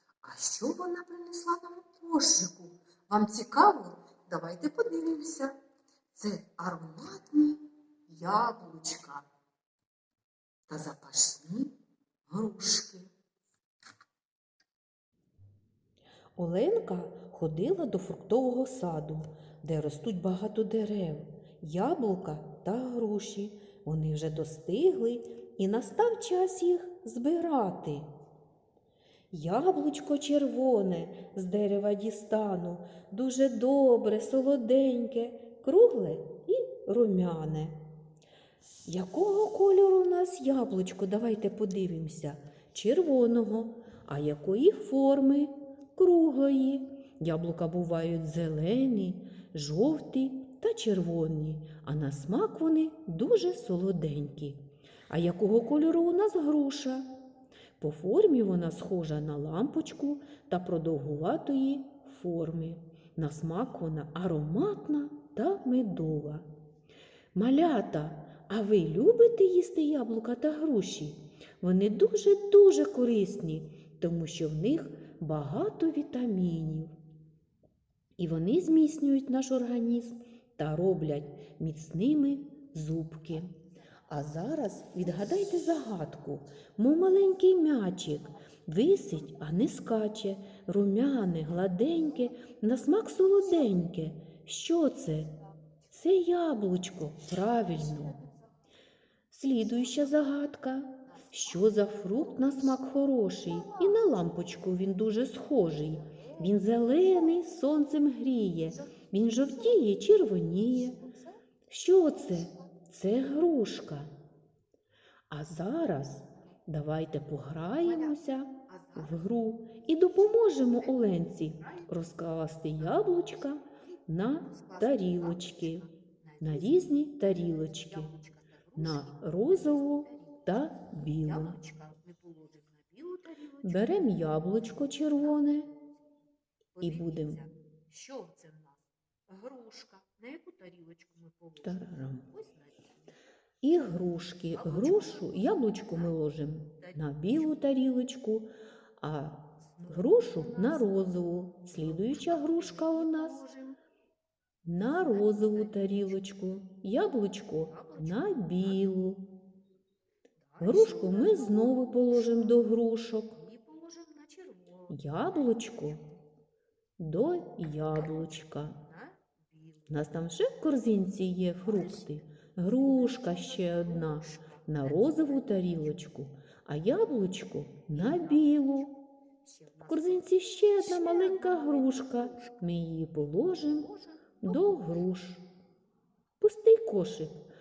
А що вона принесла нам у кошику? Вам цікаво? Давайте подивимося. Це ароматні яблучка та запашні грушки. Оленка ходила до фруктового саду, де ростуть багато дерев, яблука та груші. Вони вже достигли і настав час їх збирати. Яблучко червоне з дерева дістану, дуже добре, солоденьке, кругле і румяне. Якого кольору у нас яблучко? Давайте подивимося. Червоного. А якої форми? Круглої. Яблука бувають зелені, жовті та червоні, а на смак вони дуже солоденькі. А якого кольору у нас груша? По формі вона схожа на лампочку та продовгуватої форми. На смак вона ароматна та медова. Малята, а ви любите їсти яблука та груші? Вони дуже-дуже корисні, тому що в них багато вітамінів. І вони зміцнюють наш організм та роблять міцними зубки. А зараз відгадайте загадку. Мов маленький м'ячик висить, а не скаче, румяне, гладеньке, на смак солоденьке. Що це? Це яблучко, правильно. Слідуюча загадка. Що за фрукт на смак хороший, і на лампочку він дуже схожий. Він зелений, сонцем гріє, він жовтіє, червоніє. Що це? Це грушка. А зараз давайте пограємося в гру і допоможемо Оленці розкласти яблучка на тарілочки, на різні тарілочки, на розову та білу. Беремо яблучко червоне і будемо Що це в нас? Грушка. На яку тарілочку ми положимо? І грушки. Грушу, яблучко ми ложимо на білу тарілочку, а грушу на розову. Слідуюча грушка у нас на розову тарілочку, яблучко на білу. Грушку ми знову положимо до грушок. Яблучко до яблучка. У нас там ще в корзинці є фрукти. Грушка ще одна на розову тарілочку, а яблучко на білу. В корзинці ще одна маленька грушка. Ми її положимо до груш. Пустий кошик.